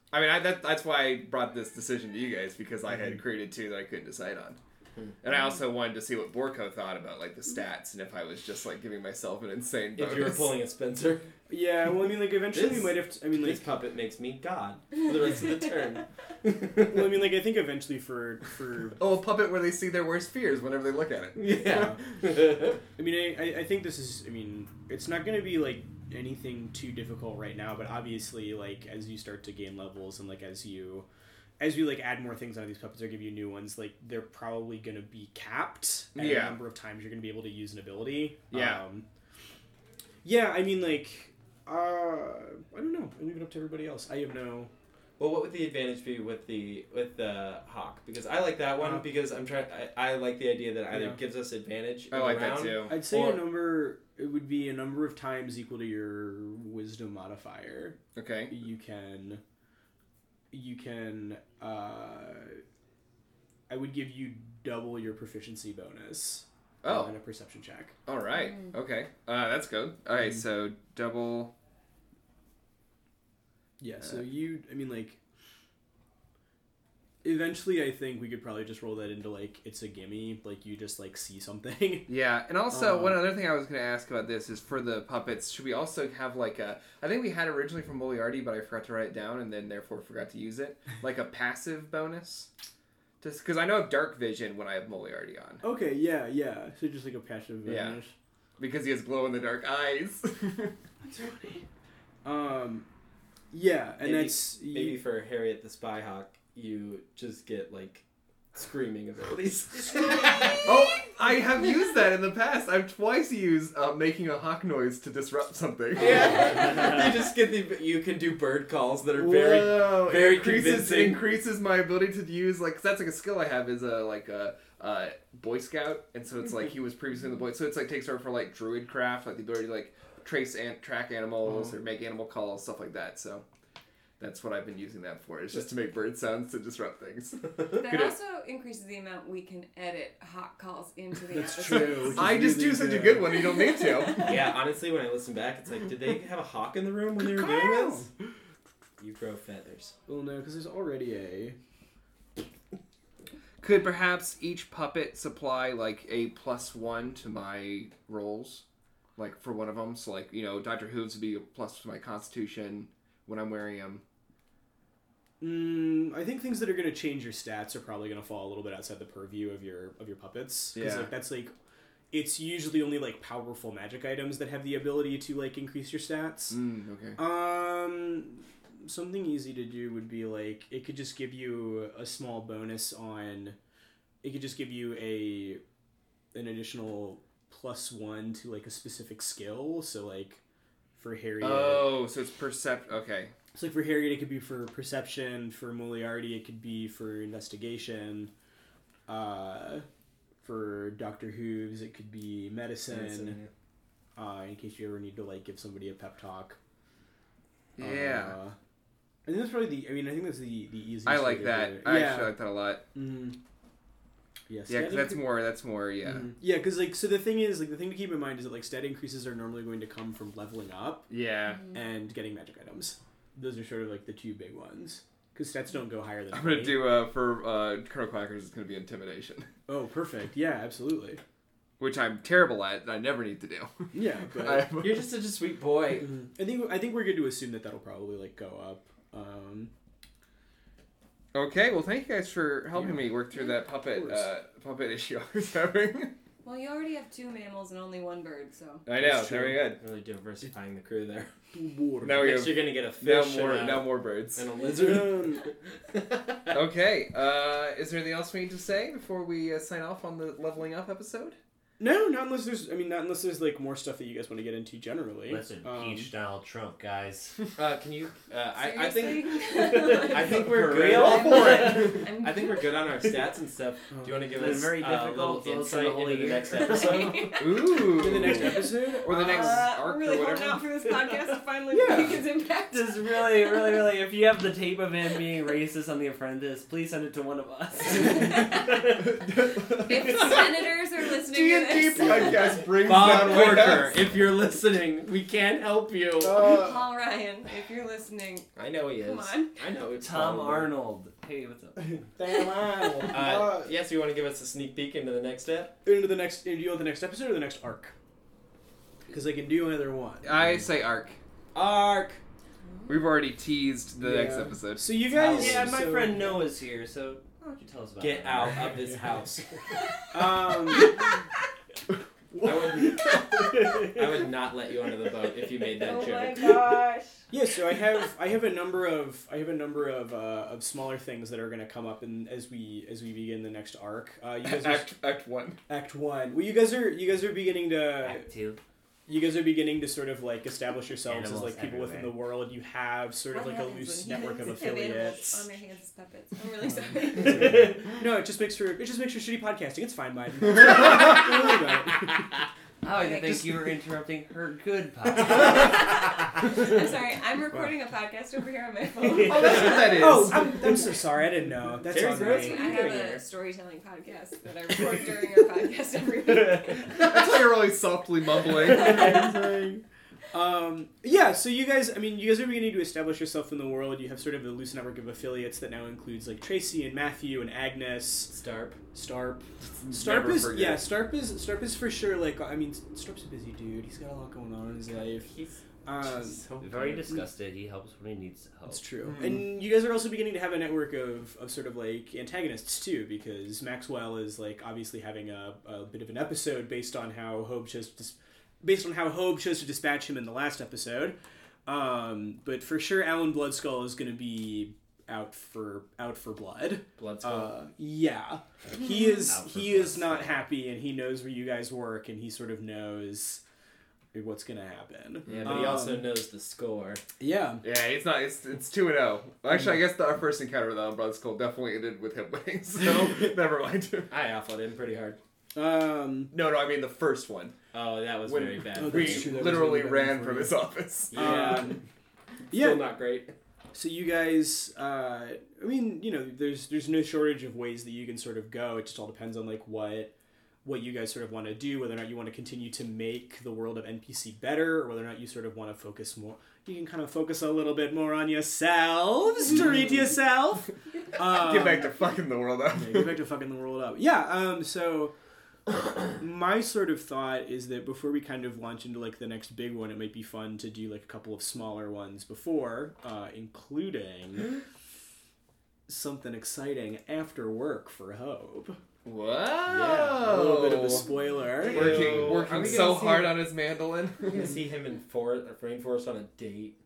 I mean, I, that, that's why I brought this decision to you guys because I Mm-hmm. had created two that I couldn't decide on, Hmm. and I also wanted to see what Borko thought about like the stats and if I was just like giving myself an insane. Bonus. If you were pulling a Spencer, Yeah, well, I mean, like, eventually This- we might have to. I mean, like, this puppet makes me god for the rest of the turn. well, I mean, like, I think eventually for for. Oh, a puppet where they see their worst fears whenever they look at it. yeah. I mean, I, I- I think this is. I mean, it's not going to be like anything too difficult right now, but obviously, like as you start to gain levels and like as you, as you like add more things onto these puppets or give you new ones, like they're probably going to be capped at Yeah. a number of times you're going to be able to use an ability. Yeah. Um, yeah, I mean, like, uh, I don't know. I leave it up to everybody else. I have no. Well, what would the advantage be with the with the hawk? Because I like that one Uh, Uh-huh. because I'm trying. I, I like the idea that either Yeah. gives us advantage. I in a like that round, too. I'd say Or- a number. It would be a number of times equal to your wisdom modifier. Okay. you can you can uh i would give you double your proficiency bonus Oh. on a perception check All right. Okay. Uh, that's good. All right. Mm-hmm. So double. yeah so you i mean like eventually i think we could probably just roll that into like it's a gimme like you just like see something Yeah, and also one Um, other thing I was going to ask about this is for the puppets. Should we also have like a? I think we had originally from Moliarty, but I forgot to write it down, and then therefore forgot to use it. Like a passive bonus, just because I know I have dark vision when I have Moliarty on okay yeah yeah so just like a passive Yeah. bonus. because he has glow in the dark eyes. um yeah and Maybe- that's Maybe for Harriet the spy hawk, you just get like screaming abilities. oh, I have used that in the past. I've twice used uh, making a hawk noise to disrupt something. yeah, you just get the. You can do bird calls that are very Whoa, it very increases, convincing. increases my ability to use like 'cause that's like a skill I have is a like a uh, boy scout, and so it's like he was previously in the boy, so it's like takes over for like druid craft, like the ability to like trace and track animals Oh. or make animal calls, stuff like that. So that's what I've been using that for. It's just to make bird sounds to disrupt things. That Good. also increases the amount we can edit hot calls into the That's episode. true, which is I just really do such a good. good one. You don't need to. yeah, honestly, when I listen back, it's like, did they have a hawk in the room when they were doing this? You grow feathers. well no because there's already a Could perhaps each puppet supply like a plus one to my rolls, like for one of them? So like you know, Doctor Hooves would be a plus to my Constitution when I'm wearing him. Mm, I think things that are going to change your stats are probably going to fall a little bit outside the purview of your of your puppets. 'Cause, Yeah. like that's like it's usually only like powerful magic items that have the ability to like increase your stats. Mm, okay. Um, something easy to do would be like it could just give you a small bonus on. It could just give you a an additional plus one to like a specific skill. So like for Harry. Oh, so it's percept. Okay. So like for Harriet, it could be for perception. For Moriarty, it could be for investigation. Uh, for Doctor Hooves, it could be medicine. Uh, in case you ever need to like give somebody a pep talk. Yeah. Uh, I think that's probably the. I mean, I think that's the the easiest. I way like to that. do it. I yeah. actually like that a lot. Mhm. Yes. Yeah, that 'cause that's incre- more. That's more. Yeah. mhm. Yeah, because like so the thing is like the thing to keep in mind is that like stat increases are normally going to come from leveling up Yeah. and getting magic items. Those are sort of like the two big ones. Because stats don't go higher than. I'm gonna 20. do uh for uh Colonel Quackers. It's gonna be intimidation, Oh, perfect. Yeah, absolutely. which I'm terrible at. and I never need to do. Yeah, but I, I- You're just such a sweet boy. think I think we're good to assume that that'll probably like go up. Um, Okay, well, thank you guys for helping me work through that puppet course. uh, puppet issue I was having. Well, you already have two mammals and only one bird, so. I know, That's it's very good. Really diversifying the crew there. Now we Next, have you're gonna get a now fish more and, a, now more birds. and a lizard. Okay, uh, is there anything else we need to say before we uh, sign off on the leveling up episode? No, not unless there's. I mean, not unless there's like more stuff that you guys want to get into generally. Listen, Um, impeach Donald Trump, guys. uh, can you? Uh, I, I think Seriously? I think we're For good. real? All for it. I'm- I think we're good on our stats and stuff. Do you want to give It's us very uh, a difficult little to listen insight to the whole into the year. next episode? Ooh, In the next episode, or the next Uh, arc I'm really or holding whatever. out for this podcast to finally Yeah. make its impact. Just really, really, really. If you have the tape of him being racist on The Apprentice, please send it to one of us. If senators are listening D to and D this, podcast brings Bob down White Corker, House. if you're listening, we can't help you. Uh, Paul Ryan, if you're listening, I know he is. Come on. I know it's Tom Paul. Arnold. Hey, what's up? Uh, yes, you want to give us a sneak peek into the next step? into the next. Do you want the next episode or the next arc? Because I can do either one. I say arc. Arc. We've already teased the next Yeah. episode. So you guys, Yeah, my so- friend Noah's here, so why don't you tell us about Get that? out of this house. Um, I would, I would not let you under the boat if you made that oh my joke. gosh. yeah, so I have I have a number of I have a number of uh, of smaller things that are going to come up in as we as we begin the next arc. Uh, you guys are Act Act One. act one. Well, you guys are you guys are beginning to Back to you guys are beginning to sort of like establish yourselves Animals as like people within the everywhere. world. You have sort of What like a happens loose when network of humans have animals On affiliates. their Oh, hands as puppets. I'm really sorry. no, it just makes for it just makes for shitty podcasting. It's fine, Biden. Don't worry about it. I like to think Just- you were interrupting her good podcast. I'm sorry. I'm recording a podcast over here on my phone. Oh, that's what that is. oh, I'm, I'm so sorry. I didn't know. That's Terry on Gross? I me. have a storytelling podcast that I record during our podcast every week. That's why you're really softly mumbling. um, yeah, so you guys, I mean, you guys are beginning to establish yourself in the world. You have sort of a loose network of affiliates that now includes like Tracy and Matthew and Agnes, Starp. Starp. Starp Never is forget. yeah, Starp is Starp is for sure like I mean, Starp's a busy dude. He's got a lot going on in his life. He's Um, so We've already good. discussed it. He helps when he needs help. That's true. Mm-hmm. And you guys are also beginning to have a network of, of sort of like antagonists too, because Maxwell is like obviously having a, a bit of an episode based on how Hope chose to dis- based on how Hope chose to dispatch him in the last episode. Um, but for sure, Alan Bloodskull is going to be out for out for blood. Blood Skull. Uh, yeah, he is. Out for He is Bloodskull. not happy, and he knows where you guys work, and he sort of knows what's going to happen. yeah, but he also Um, knows the score. yeah. yeah, it's not. It's it's two and zero. Actually, I guess the, our first encounter with Umbrella Skull definitely ended with him winning. So never mind. I awful him pretty hard. Um, No, no, I mean the first one. Oh, that was When- very bad. Oh, for that's We you. true, that was literally really bad ran for from you. his office. Yeah. Um, Still yeah. not great. So you guys, uh, I mean, you know, there's there's no shortage of ways that you can sort of go. It just all depends on like what what you guys sort of want to do, whether or not you want to continue to make the world of NPC better, or whether or not you sort of want to focus more. You can kind of focus a little bit more on yourselves to read yourself. Um, Mm. Get back to fucking the world up. yeah, get back to fucking the world up. Yeah. Um. So my sort of thought is that before we kind of launch into like the next big one, it might be fun to do like a couple of smaller ones before, uh, including something exciting after work for Hope. Whoa! A little bit of Oh. a spoiler. We're- Ew. working Are working we so gonna see- hard on his mandolin. I'm gonna see him in for- Rainforest on a date.